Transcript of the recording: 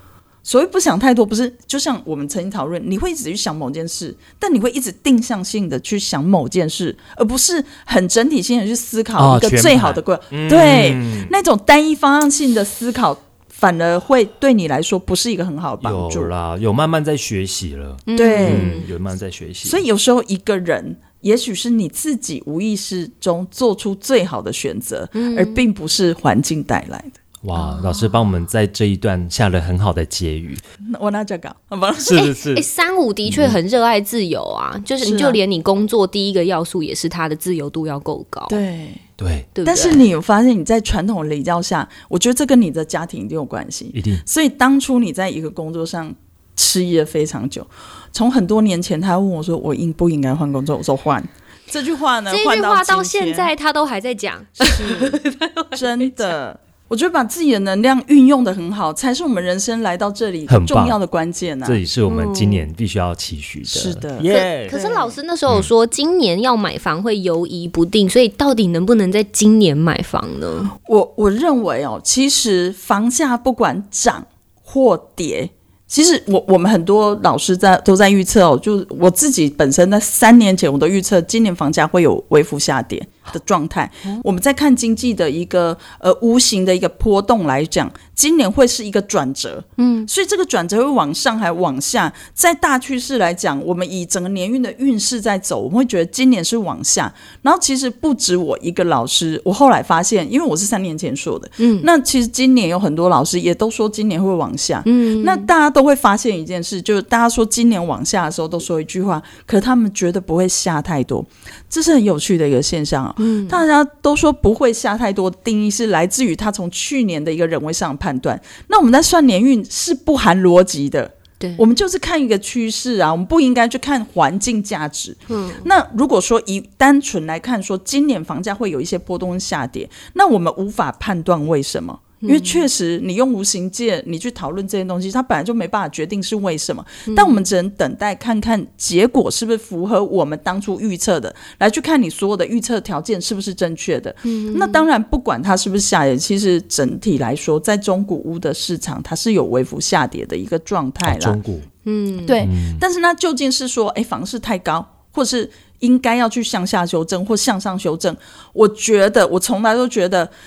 所谓不想太多，不是就像我们曾经讨论，你会一直去想某件事，但你会一直定向性的去想某件事，而不是很整体性的去思考哦一个全最盘嗯好的规划。对，那种单一方向性的思考，反而会对你来说不是一个很好的帮助有。啦，有慢慢在学习了，对，嗯，有慢慢在学习。所以有时候一个人，也许是你自己无意识中做出最好的选择，嗯而并不是环境带来的。哇，老师帮我们在这一段下了很好的结语，那我那这个，好吧？是不哎、是？嗯三五的确很热爱自由啊，就是是啊你就连你工作第一个要素也是他的自由度要够高，对。对，对不对？但是你有发现，你在传统的礼教下，我觉得这跟你的家庭一定有关系。一定所以当初你在一个工作上迟疑了非常久，从很多年前他问我说我应不应该换工作，我说换。这句话呢，这句换话到到今天现 在他都还在讲，真的，我觉得把自己的能量运用的很好，才是我们人生来到这里很棒重要的关键啊呐、这也是我们今年必须要期许的。是的耶可！是老师那时候有说，今年要买房会犹疑不定，所以到底能不能在今年买房呢？我我认为哦，其实房价不管涨或跌，其实我我们很多老师在都在预测哦，就是我自己本身在三年前我都预测今年房价会有微幅下跌，的状态。我们在看经济的一个呃无形的一个波动来讲，今年会是一个转折，嗯，所以这个转折会往上还往下。在大趋势来讲，我们以整个年运的运势在走，我们会觉得今年是往下。然后其实不止我一个老师，我后来发现，因为我是三年前说的，嗯，那其实今年有很多老师也都说今年会往下，嗯，那大家都会发现一件事，就是大家说今年往下的时候都说一句话，可是他们绝对不会下太多，这是很有趣的一个现象啊、嗯，大家都说不会下太多，定义是来自于他从去年的一个人为上的判断。那我们在算年运是不含逻辑的，对我们就是看一个趋势啊，我们不应该去看环境价值。嗯，那如果说以单纯来看，说今年房价会有一些波动跟下跌，那我们无法判断为什么。因为确实，你用无形界你去讨论这些东西，它本来就没办法决定是为什么。但我们只能等待看看结果是不是符合我们当初预测的，来去看你所有的预测条件是不是正确的。那当然，不管它是不是下跌，其实整体来说，在中古屋的市场，它是有微幅下跌的一个状态啦。哦啊中古嗯，对，但是那究竟是说，哎，房市太高，或是应该要去向下修正或向上修正？我觉得，我从来都觉得。